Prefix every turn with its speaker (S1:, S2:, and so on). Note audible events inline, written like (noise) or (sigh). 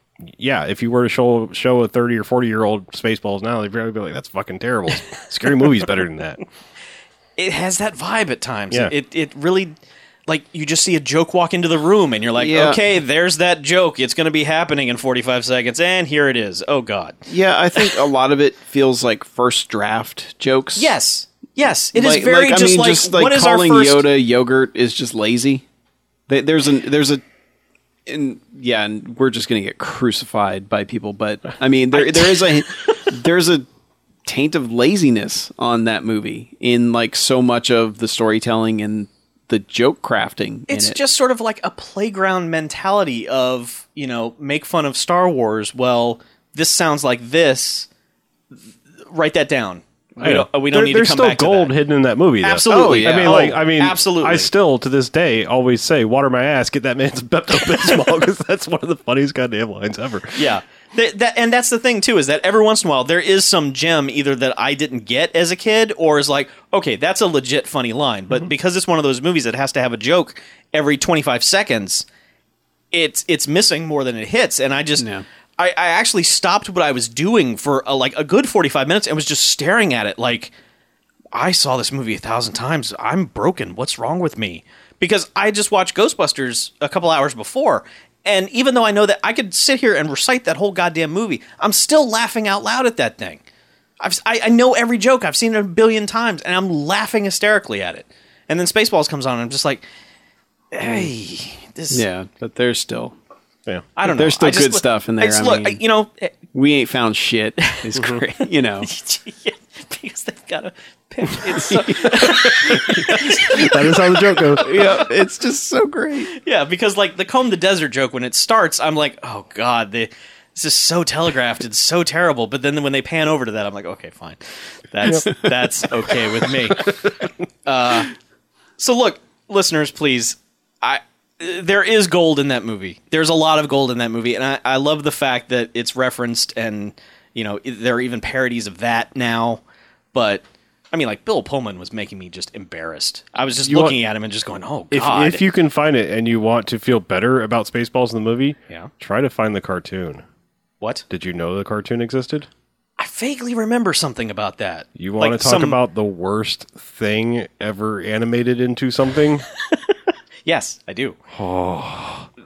S1: yeah, if you were to show show a thirty or forty year old Spaceballs now, they'd probably be like, "That's fucking terrible." Scary movie's better than that.
S2: it has that vibe at times.
S1: Yeah.
S2: It it really like you just see a joke walk into the room and you're like,
S3: Yeah.
S2: okay, there's that joke. It's going to be happening in 45 seconds, and here it is. Oh God.
S3: Yeah, I (laughs) think a lot of it feels like first draft jokes.
S2: Yes, yes, it is very just, like, what is our
S3: calling
S2: first?
S3: Yoda yogurt is just lazy. They- There's an there's a and yeah, and we're just gonna get crucified by people. But I mean, there there is
S2: (laughs)
S3: a there's a taint of laziness on that movie in like so much of the storytelling and the joke crafting. in
S2: It's
S3: it.
S2: just sort of like a playground mentality of you know make fun of Star Wars. Well, this sounds like this. Write that down. We don't, we don't
S1: There-
S2: need to
S1: there's
S2: come
S1: still
S2: back
S1: gold
S2: to that.
S1: hidden in that movie. Though.
S2: Absolutely.
S3: Oh,
S1: I
S3: yeah.
S1: mean,
S3: Oh,
S1: like, I mean,
S2: absolutely.
S1: I still to this day always say, "Water my ass, get that man's (laughs) Pepto Bismol," because that's one of the funniest goddamn lines ever.
S2: yeah. Th- that, and that's the thing too is that every once in a while there is some gem either that I didn't get as a kid or is like okay that's a legit funny line but because it's one of those movies that has to have a joke every 25 seconds it's it's missing more than it hits and I just
S3: Yeah.
S2: I, I actually stopped what I was doing for a, like a good 45 minutes and was just staring at it like I saw this movie a thousand times. I'm broken. What's wrong with me? Because I just watched Ghostbusters a couple hours before. And even though I know that I could sit here and recite that whole goddamn movie, I'm still laughing out loud at that thing. I've, I, I know every joke. I've seen it a billion times, and I'm laughing hysterically at it. And then Spaceballs comes on, and I'm just like, hey, this.
S3: yeah, but there's still
S1: Yeah,
S2: I don't know.
S3: There's still
S2: I just
S3: good
S2: look-
S3: stuff in
S2: I
S3: there,
S2: just
S3: I
S2: look,
S3: mean-
S2: I- you know, (laughs) eh,
S3: we ain't found shit. (laughs) Is great, you know.
S2: because they've got a pitch. It's so,
S1: that is how the joke
S2: (laughs)
S1: goes.
S2: Oh,
S3: yeah, it's just so great.
S2: Yeah, because like the comb the desert joke when it starts, I'm like, oh god, they, this is so telegraphed, it's so terrible. But then when they pan over to that, I'm like, okay, fine, that's
S1: (laughs)
S2: that's okay with me. Uh, so look, listeners, please, I there is gold in that movie. There's a lot of gold in that movie, and I, I love the fact that it's referenced, and you know there are even parodies of that now. But I mean, like Bill Pullman was making me just embarrassed. I was just
S1: You want-
S2: looking at him and just going, oh
S1: If,
S2: god.
S1: if you can find it and you want to feel better about Spaceballs in the movie,
S2: Yeah.
S1: try to find the cartoon.
S2: what?
S1: Did you know the cartoon existed?
S2: I vaguely remember something about that.
S1: You want
S2: Like
S1: to talk
S2: some-
S1: about the worst thing ever animated into something?
S2: Yes, I do.